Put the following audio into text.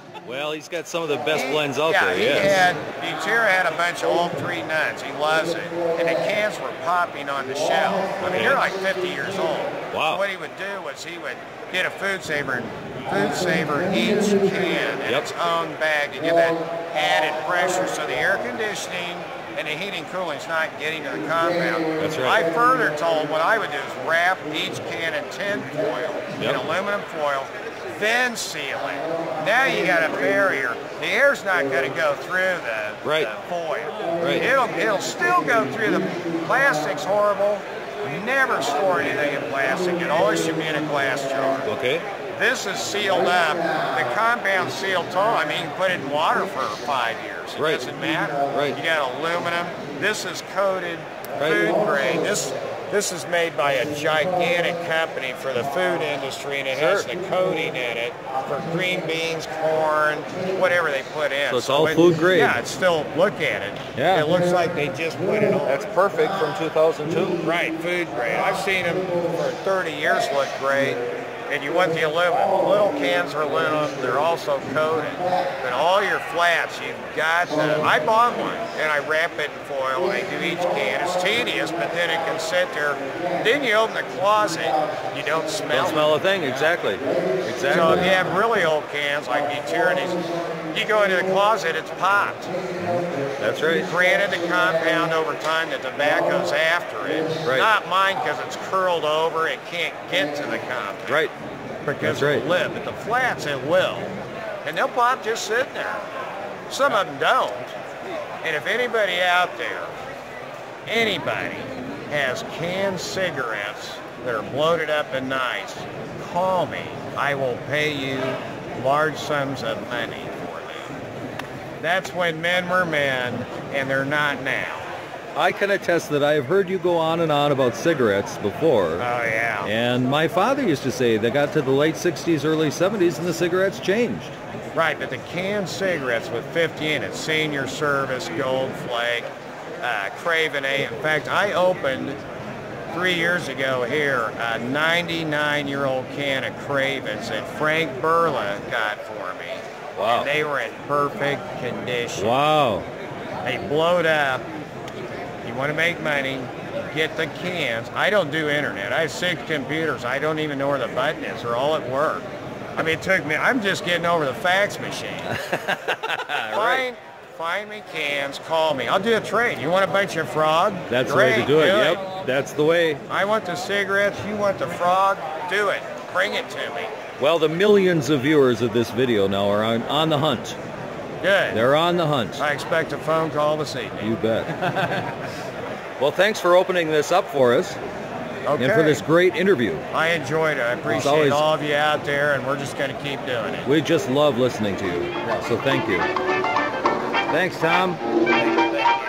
Well, he's got some of the best blends out yeah, there. he Yes. had Butera had a bunch of old Three Nuns. He loves it, and the cans were popping on the shelf. I mean, you're like 50 years old. Wow. So what he would do was he would get a food saver food saver each can in Yep. its own bag to give that added pressure. So the air conditioning and the heating cooling is not getting to the compound. That's right. I further told what I would do is wrap each can in tin foil, Yep. in aluminum foil, then seal it. Now you got a barrier. The air's not going to go through the, Right. the foil. Right. It'll, it'll still go through the plastic's horrible. Never store anything in plastic. It always should be in a glass jar. Okay. This is sealed up. The compound sealed tall. I mean, you can put it in water for five years. It Right. doesn't matter. Right. You got aluminum. This is coated Right. food grade. This this is made by a gigantic company for the food industry, and it has the coating in it for green beans, corn, whatever they put in. So it's all it- food grade. Yeah, it's still look at it. Yeah. It looks like they just put it on. That's perfect from 2002. Right, food grade. I've seen them for 30 years look great. And you want the aluminum. Little cans are aluminum. They're also coated. But all your flats, you've got to. I bought one and I wrap it in foil. and I do each can. It's tedious, but then it can sit there. Then you open the closet, you don't smell. Don't smell a thing. Exactly. Exactly. So if you have really old cans like the Tyrannies, you go into the closet, it's popped. That's right. Granted, the compound over time, the tobacco's after it. Right. Not mine because it's curled over. It can't get to the compound. Right. Because right. of the lid. But the flats, it will. And they'll pop just sitting there. Some of them don't. And if anybody out there, anybody, has canned cigarettes that are bloated up and nice, call me. I will pay you large sums of money for them. That's when men were men, and they're not now. I can attest that I have heard you go on and on about cigarettes before. Oh, yeah. And my father used to say they got to the late 60s, early 70s, and the cigarettes changed. Right, but the canned cigarettes with 50 in it, Senior Service, Gold Flake, uh, Craven A. In fact, I opened three years ago here a 99-year-old can of Cravens that Frank Burla got for me. Wow. And they were in perfect condition. Wow. They blowed up. You want to make money, get the cans. I don't do internet. I have six computers. I don't even know where the button is. They're all at work. I mean, it took me, I'm just getting over the fax machine. Find, find me cans, call me. I'll do a trade. You want a bunch of frog? That's the way to do it. Yep. That's the way. I want the cigarettes, you want the frog, do it. Bring it to me. Well, the millions of viewers of this video now are on, on the hunt. Good. They're on the hunt. I expect a phone call this evening. You bet. well, thanks for opening this up for us Okay. and for this great interview. I enjoyed it. I appreciate always- all of you out there, and we're just going to keep doing it. We just love listening to you. So thank you. Thanks, Thom.